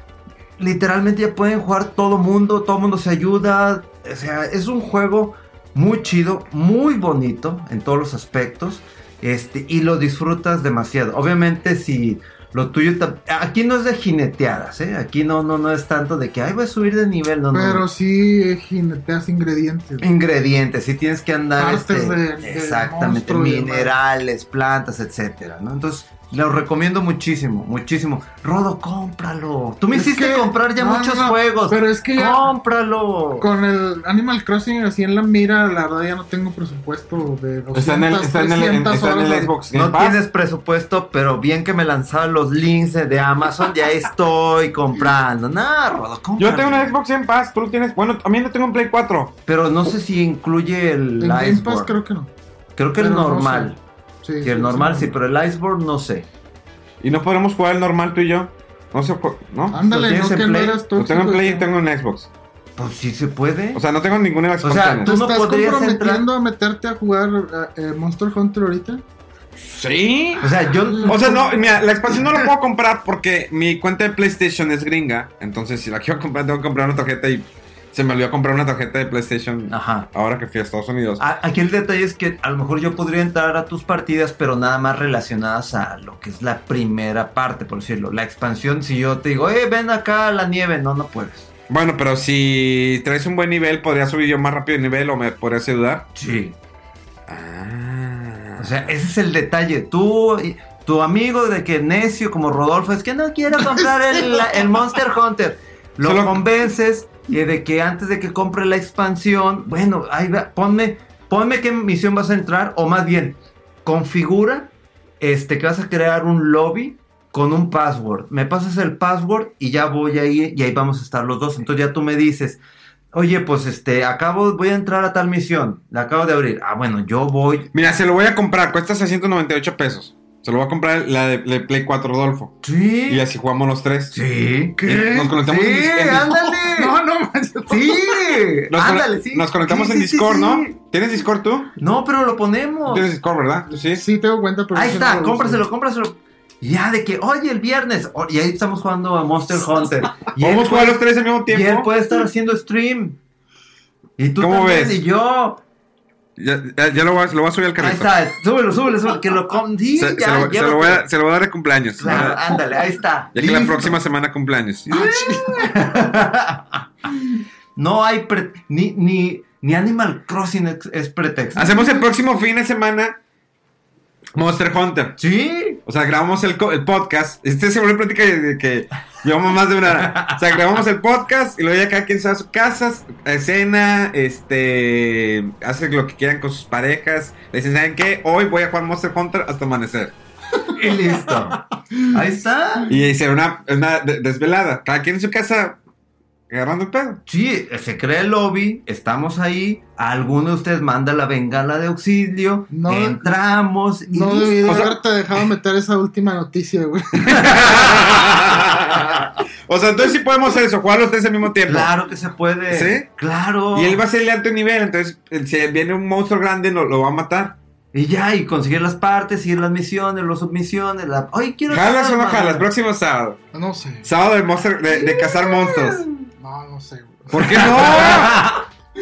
literalmente ya pueden jugar todo mundo, todo mundo se ayuda. O sea, es un juego muy chido, muy bonito en todos los aspectos. Este, y lo disfrutas demasiado. Obviamente, si lo tuyo. Aquí no es de jineteadas, ¿eh? Aquí no, no, no es tanto de que, ay, voy a subir de nivel. No, no. Pero sí eh, jineteas ingredientes. Ingredientes, sí tienes que andar este, de- de exactamente monstruo minerales, plantas, etcétera, ¿no? Entonces, lo recomiendo muchísimo, muchísimo. Rodo, cómpralo. Tú me Es hiciste que- comprar ya no, muchos no, no, juegos. Pero es que ya cómpralo. con el Animal Crossing así en la mira, la verdad ya no tengo presupuesto de 200, Está en el, está en el, 300 está en el horas. Xbox Game No Pass. tienes presupuesto, pero bien que me lanzaban los links de de Amazon, ya estoy comprando. No, Rodo, cómpralo. Yo tengo una Xbox Game Pass, tú lo tienes. Bueno, también yo tengo un Play 4. Pero no sé si incluye el En Game Pass creo que no. Creo que no normal. Sí, el normal sí, sí. pero el Iceborne no sé. Y no podremos jugar el normal tú y yo. No sé, ¿no? Ándale, ¿Lo tienes no que no Play? eras Lo tengo en tóxico, Play y tengo en Xbox. Pues sí se puede. O sea, no tengo ninguna las O sea, expansiones. ¿Te tú no estás comprometiendo a meterte a jugar eh, eh, Monster Hunter ahorita? Sí. O sea, yo. O sea, no, mira, la expansión no la puedo comprar porque mi cuenta de PlayStation es gringa. Entonces, si la quiero comprar, tengo que comprar una tarjeta y se me olvidó comprar una tarjeta de PlayStation Ajá. ahora que fui a Estados Unidos. Aquí el detalle es que a lo mejor yo podría entrar a tus partidas, pero nada más relacionadas a lo que es la primera parte, por decirlo. La expansión, si yo te digo, eh, ven acá a la nieve, no, no puedes. Bueno, pero si traes un buen nivel, podría subir yo más rápido de nivel o me podrías ayudar. Sí. Ah. O sea, ese es el detalle. Tú, tu amigo de que necio como Rodolfo, es que no quiero comprar el, el Monster Hunter. Lo Solo- convences y de que antes de que compre la expansión, bueno, ahí va, ponme, ponme qué misión vas a entrar, o más bien, configura este, que vas a crear un lobby con un password. Me pasas el password y ya voy ahí y ahí vamos a estar los dos. Entonces ya tú me dices, oye, pues este, acabo, voy a entrar a tal misión, la acabo de abrir. Ah, bueno, yo voy. Mira, se lo voy a comprar, cuesta 698 pesos. Se lo voy a comprar la de, de Play 4 Rodolfo. Sí. Y así jugamos los tres. Sí. ¿Qué? Nos conectamos Sí, en, Dis- en Dis- ándale. No, no manches. Sí. Nos, ándale, sí. nos conectamos Sí, en sí, Discord, sí. ¿no? ¿Tienes Discord tú? No, pero lo ponemos. Tienes Discord, ¿verdad? ¿Tú sí? Sí, tengo cuenta, pero Ahí está, cómpraselo, cómpraselo. Ya de que, oye, el viernes. oh, y ahí estamos jugando a Monster Hunter. Y Vamos a jugar los tres al mismo Y él tiempo. puede estar haciendo stream. Y tú ¿Cómo también, ves? Y yo. Ya, ya- ya lo, voy a, lo voy a subir al Ahí carrito. está, súbelo, súbelo, súbelo. Que lo sí, Se, lo, se, llévatelo. lo voy a, se lo voy a dar de cumpleaños. Claro, ándale, ahí está. ya que la próxima semana cumpleaños. no hay pre- ni, ni, ni Animal Crossing es, es pretexto. Hacemos el próximo fin de semana Monster Hunter. Sí. O sea, grabamos el, co- el podcast. Este se vuelve plática de, de que llevamos más de una hora. O sea, grabamos el podcast y luego ya cada quien se va a sus casas, escena, este, hace lo que quieran con sus parejas. Le dicen, ¿saben qué? Hoy voy a jugar Monster Hunter hasta amanecer. Y listo. Ahí está. Y será una, una de- desvelada. Cada quien en su casa agarrando el pedo. Sí, se crea el lobby, estamos ahí, alguno de ustedes manda la bengala de auxilio, No. entramos y No debí de O sea- haberte dejado meter esa última noticia, güey. o sea, entonces sí podemos hacer eso, jugar los tres al mismo tiempo. Claro que se puede. ¿Sí? Claro. Y él va a ser de alto nivel, entonces si viene un monstruo grande lo, lo va a matar. Y ya, y conseguir las partes, seguir las misiones, las submisiones. La... Ay, quiero. ¿Jalas o no jalas? Próximo sábado. No sé. Sábado de, monster, de, de cazar monstruos. No, no sé, güey. ¿Por qué no?